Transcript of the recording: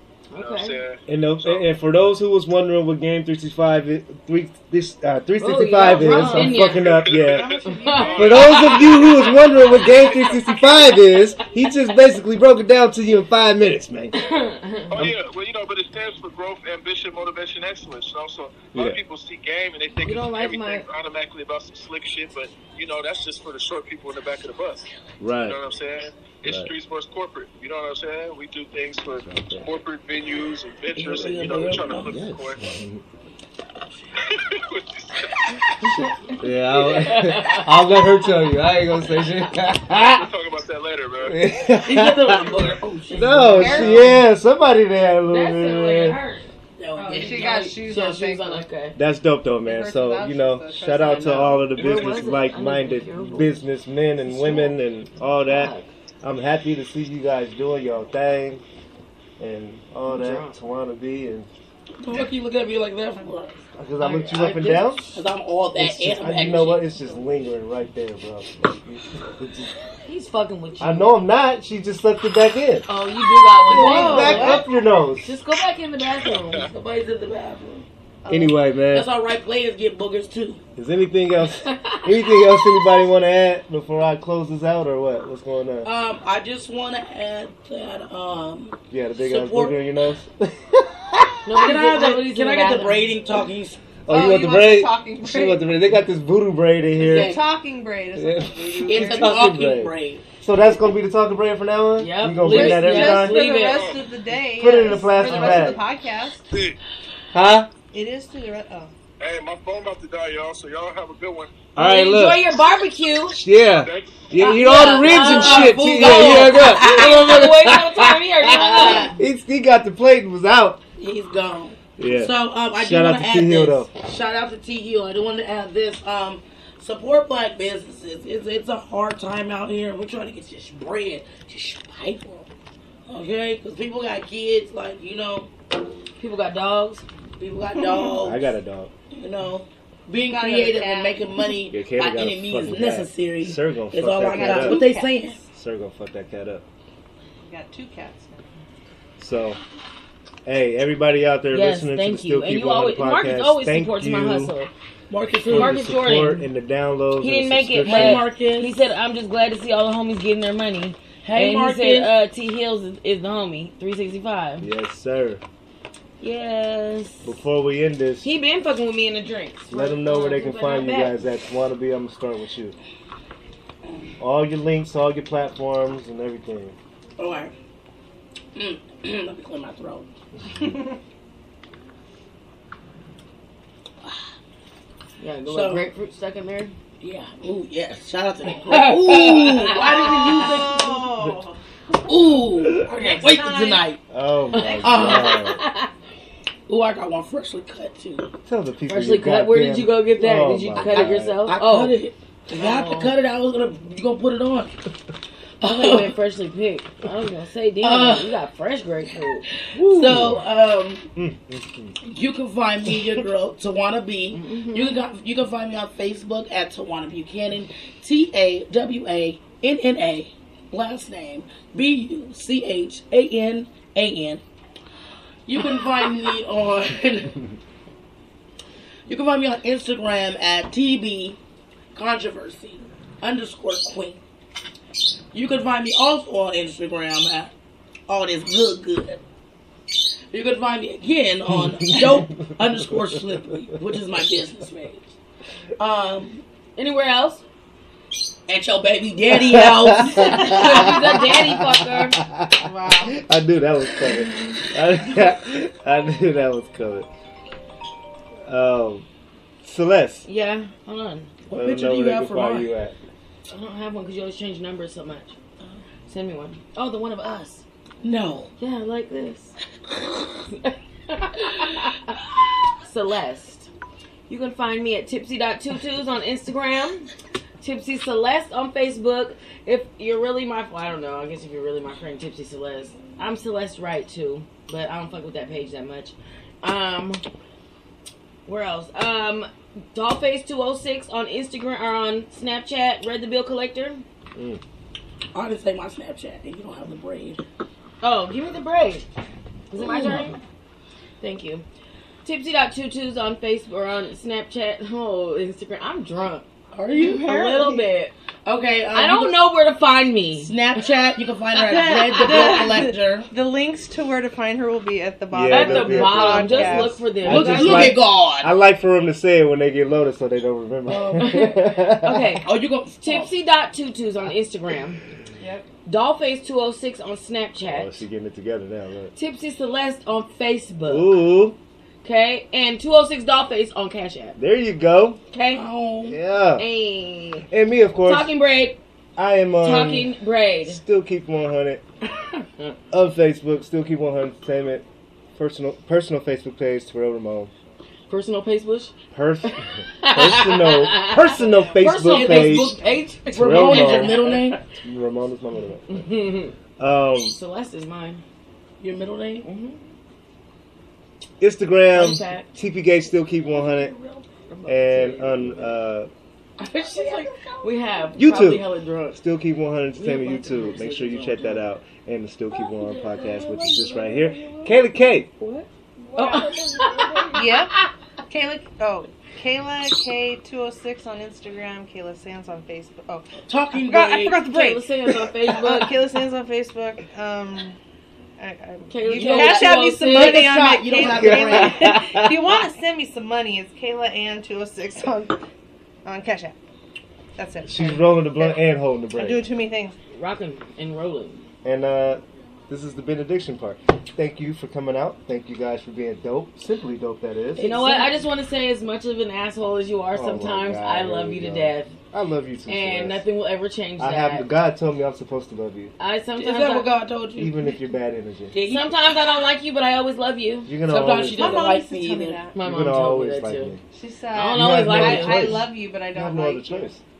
You know what I'm Okay. saying? And those, and and for those who was wondering what Game 365 is, three, this, uh, 365 Oh, you is, got I'm it wrong, fucking up, yeah. For But those of you who was wondering what Game 365 is, he just basically broke it down to you in five minutes, man. Oh yeah, well you know, but it stands for growth, ambition, motivation, excellence. You know, so a lot Yeah. of people see game and they think You don't it's like everything's automatically about some slick shit, but you know that's just for the short people in the back of the bus. You know Right. what I'm saying? It's Right. streets versus corporate. You know what I'm saying? We do things for Okay. corporate venues and ventures, and you know we're trying to look Yes. for. Yeah, I'll, I'll let her tell you. I ain't gonna say we'll talk about that later, man. shit. Another one, boy. Oh, shit. No, she, yeah, somebody there a little That's bit. the way it hurt. Oh, yeah. She got shoes Yeah, on, shoes thankfully. Okay. That's dope though, man. Versus So vouchers, you know, though, first shout out time to out. all of the Where was it? business like-minded I didn't get your businessmen and women and all that. I'm happy to see you guys doing your thing and all I'm that. drunk. Tawana B and Don't look you look at me like that for because I looked you I up and did- down. Cause I'm all that It's just- animal. you know what? It's just lingering right there, bro. It's just- He's fucking with you. I know I'm not. She just sucked it back in. Oh, you do got one. Back Whoa. up your nose. Just go back in the bathroom. Somebody's in the bathroom. Anyway, man, That's all right. Players get boogers too. is anything else? Anything else anybody want to add before I close this out, or what? What's going on? Um, I just want to add that. Um, yeah, the big ass support- booger in your nose. oh, can I, have the, can I get the braiding talking? Oh, oh, you want the braid? Talking braid. She want the braid. They got this voodoo braid in here. The talking braid. Is Yeah. It's Talking a talking braid. braid. So that's gonna be the talking brain from now on. Yep. You gonna bring Leave- that every yes, just time, for the Leave it. rest of the day. Put it in yes, the plastic For the rest of the podcast. Hey, huh? It is to the rest. Oh. hey, my phone about to die, y'all. So y'all have a good one. All right, enjoy look. your barbecue. Yeah, Thank you. you, you know all the ribs and shit. too. Yeah, yeah, Wait, yeah. no, Terry, are you on? He's- he got the plate and was out. He's gone. Yeah. So um, I Shout do out want to to T. add Hill, this. Shout out to T Hill. I do want to add this. Um, support black businesses. It's it's a hard time out here. We're trying to get this bread, just people. Okay, because people got kids. Like you know, People got dogs. people got dogs. I got a dog. you know. Being Got another creative cat. and making money Yeah, Kayla by got any a means fucking cat. necessary is Sir gonna fuck all that I cat got. That's up. what they saying. Sir gonna fuck that cat up. We got two cats now. So, hey, everybody out there Yes, listening thank to the Still you. And People you always, on the podcast, Marcus always thank supports you my hustle. Marcus, for Marcus the support Jordan. and the downloads. He and the didn't make it, subscriptions. but Marcus. he said, "I'm just glad to see all the homies getting their money." Hey, and Marcus. he said, uh, "T Hills is, is the homie, 365." Yes, sir. Yes. Before we end this, He been fucking with me in the drinks. Let them know where they can But find I'm you back. guys at. Wannabe, I'm gonna start with you. All your links, all your platforms, and everything. All right. Mm, Let me clear my throat. Yeah, go So- with grapefruit stuck in there. Yeah. Ooh, yeah. Shout out to that. Ooh, why Oh. did you? Ooh, I can't wait for tonight. Oh my Uh-huh. god. Ooh, I got one freshly cut too. Tell the people. Freshly you cut. Where did goddamn- you go get that? Oh did you my cut God. it yourself? I oh, cut it. If I have to Oh. cut it. I was gonna. You gonna put it on? I thought you went freshly picked. I was gonna say, damn, Uh. you got fresh grapefruit. So um, Mm, mm, mm. you can find me, your girl Tawana B. Mhm. You can got- you can find me on Facebook at Tawana Buchanan, T A W A N N A, last name B U C H A N A N. You can find me on. You can find me on Instagram at TB Controversy underscore Queen. You can find me also on Instagram at All This Good Good. You can find me again on Dope underscore Slippery, which is my business page. Um, Anywhere else? at your baby daddy house. daddy fucker. Wow. I knew that was coming. I, I knew that was coming. Um, Celeste. Yeah, hold on. what let them picture know where do you they have can for find mine? you at. I don't have one because you always change numbers so much. Send me one. Oh, the one of us. No. Yeah, like this. Celeste. You can find me at tipsy.tutus on Instagram. Tipsy Celeste on Facebook. If you're really my, well, I don't know. I guess if you're really my friend, Tipsy Celeste. I'm Celeste Wright too, but I don't fuck with that page that much. Um, where else? Um, Dollface206 on Instagram or on Snapchat. Red the Bill Collector. I didn't say my Snapchat, and you don't have the braid. Oh, give me the braid. Is it my turn? Thank you. Tipsy.tutus on Facebook or on Snapchat. Oh, Instagram. I'm drunk. Are you? A little bit. Okay. Um, I don't know where to find me. Snapchat. You can find her at Red the Bill Collector. The links to where to find her will be at the bottom. Yeah, At they'll the be at the bottom. podcast. Just look for them. I Look, just look like- at God. I like for them to say it when they get loaded so they don't remember. okay. oh, you go Tipsy.tutus on Instagram. Yep. Dollface206 on Oh, Snapchat. she getting it together now. Look. Tipsy Celeste on Facebook. Ooh, Okay. And 206 Dollface on Cash App. there you go. Okay. Oh. Yeah. Hey. And me, of course. Talking braid. I am um, Talking braid. Still keep 100 on Facebook. Still keep 100 Entertainment. Personal personal Facebook page Terrell Ramon. Personal Facebook. Pers- personal personal Facebook Personal page. Facebook page. Terrell Ramon is your Ramon. middle name. Ramon is my middle name. Um, Celeste is mine. Your middle name. Instagram. Contact. TPG still keep 100. And on uh, She's like, we have YouTube. probably hella drunk. Still Keep 100 Yeah, Entertainment but- YouTube. Make sure you check that out. And the Still Keep 100 podcast, which is this right here. Kayla K. Oh. Yep. Kayla, oh, Kayla K206 on Instagram, Kayla Sands on Facebook. Oh, I Talking forgot, I Big. forgot the break. Kayla Sands on Uh, Facebook. Kayla Sands on Facebook. Um, I, I, Kayla you Jones can cash out me some 206. money on Stop, that. you don't Kayla- have to Kayla- if you want to send me some money, it's Kayla Ann 206 on, on Cash App. That's it. She's rolling the blunt and holding the I'm doing break. too many things. Rocking and rolling. And uh, this is the benediction part. Thank you for coming out. Thank you guys for being dope. Simply dope, that is. You know what? I just want to say, as much of an asshole as you are Oh my sometimes, God, I here love we you to go. death, I love you too. and Celeste. nothing will ever change I that. have God told me I'm supposed to love you, I Is sometimes that what I, God told you? even if you're bad energy. Did he- sometimes I don't like you, but I always love you. You're gonna Sometimes always, she My doesn't mom like used to me tell me either. that. My you're mom gonna told me always that like too. me. She said, I don't You always have no like other you. I, I choice. love you, but I You don't have no like other you. choice.